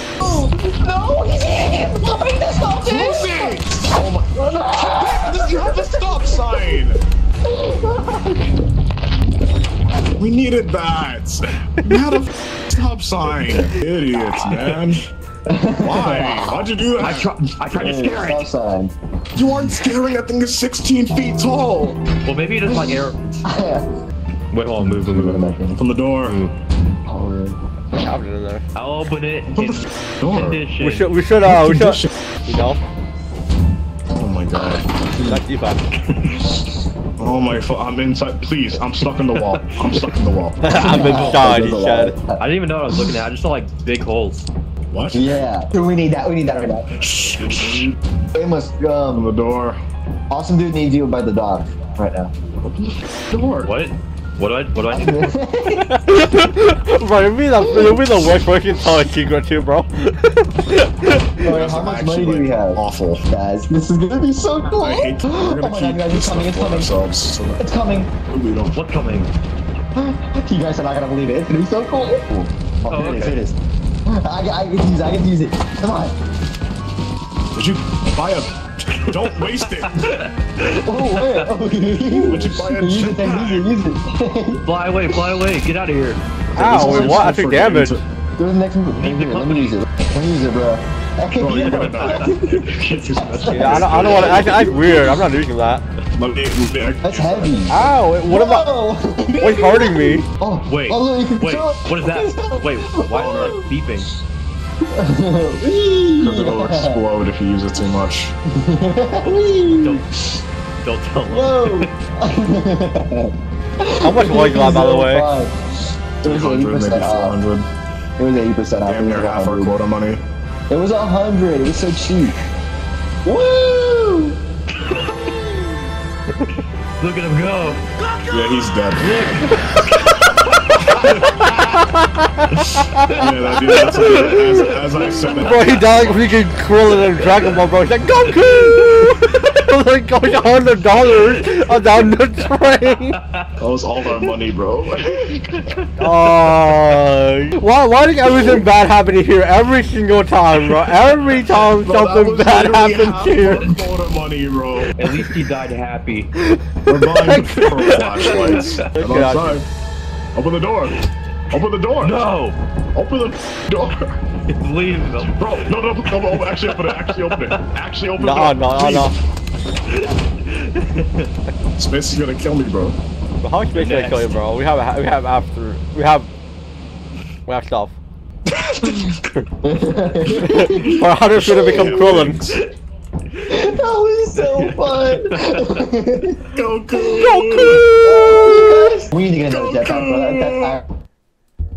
You had a f- stop sign! Idiots, man! Why? Why'd you do that? I that? tried, I tried to scare Stop it. sign. You aren't scaring that thing is 16 feet tall! Well, maybe it is like air. Wait, hold on, move, move, move, move. Open the door. What's happening in there? I'll open it. Open the f- door. condition. We should, we should, uh, we should, Condition. you know, Oh my god. that's defense. Oh my fu- I'm inside. Please, I'm stuck in the wall. I'm stuck in the wall. I'm inside, he said. I didn't even know what I was looking at. I just saw like big holes. What? Yeah. We need that. We need that right now. Amos, Open um, the door. awesome dude needs you by the dock right now. Open the door. What? What do I? What do I? bro, it'd be the, it'd be the worst working tell a secret too, bro. Alright, how much money do we have? Awful. Guys, this is gonna be so cool. I hate that we're oh gonna my keep god, guys, it's coming, it's coming. ourselves so It's coming. we don't. What's coming? You guys are not gonna believe it. It's gonna be so cool. Oh, Oh, here it is. It is. I, get- I get to use it, I get to use it. Come on. Would you buy a? Don't waste it. Oh, wait. Oh, Would you buy a use it, then use it, use it. Fly away, fly away, get out of here. Ow, wait, what? I took damage. Go to the next move. Here, here, let me use it. Let me use it, bro. Bro, you're gonna die. Yeah, I don't, I don't want to, that's, that's weird, I'm not using that. Let me- let me- That's heavy. Ow, wait, what about, Whoa. what's hurting me? Oh, Wait, oh, look, you can wait, what is that? Wait, why am I beeping? Because it'll explode if you use it too much. Don't, don't tell me. Whoa. How much was that, by the way? It was 300, maybe 80% off. 400. It was 80% off. Damn near was half our quota money. It was 100. It was so cheap. Woo! Look at him go. Yeah, he's dead. yeah, dude, that's as, as I said that. Bro, he died like freaking Krillin and Dragon Ball, bro. He's like, Goku! like, going hundred dollars down the train. That was all our money, bro. Oh, why? Why does everything bad happen here every single time, bro? Every time Bro, something bad happens here. money, bro. At least he died happy. We're buying flashlights. Out. outside. Open the door. Open the door. No! Open the door. Leave him. Bro, no, no, no, no, actually open it. Actually open it. Actually open No, it. no, no, no. Space is gonna kill me, bro. But how much space did I kill you, bro? We have, we have after, we have, we have stuff. For a hundred feet to become Yeah, Krillin. That was so fun. Goku. we need to get another jetpack, bro. That, that's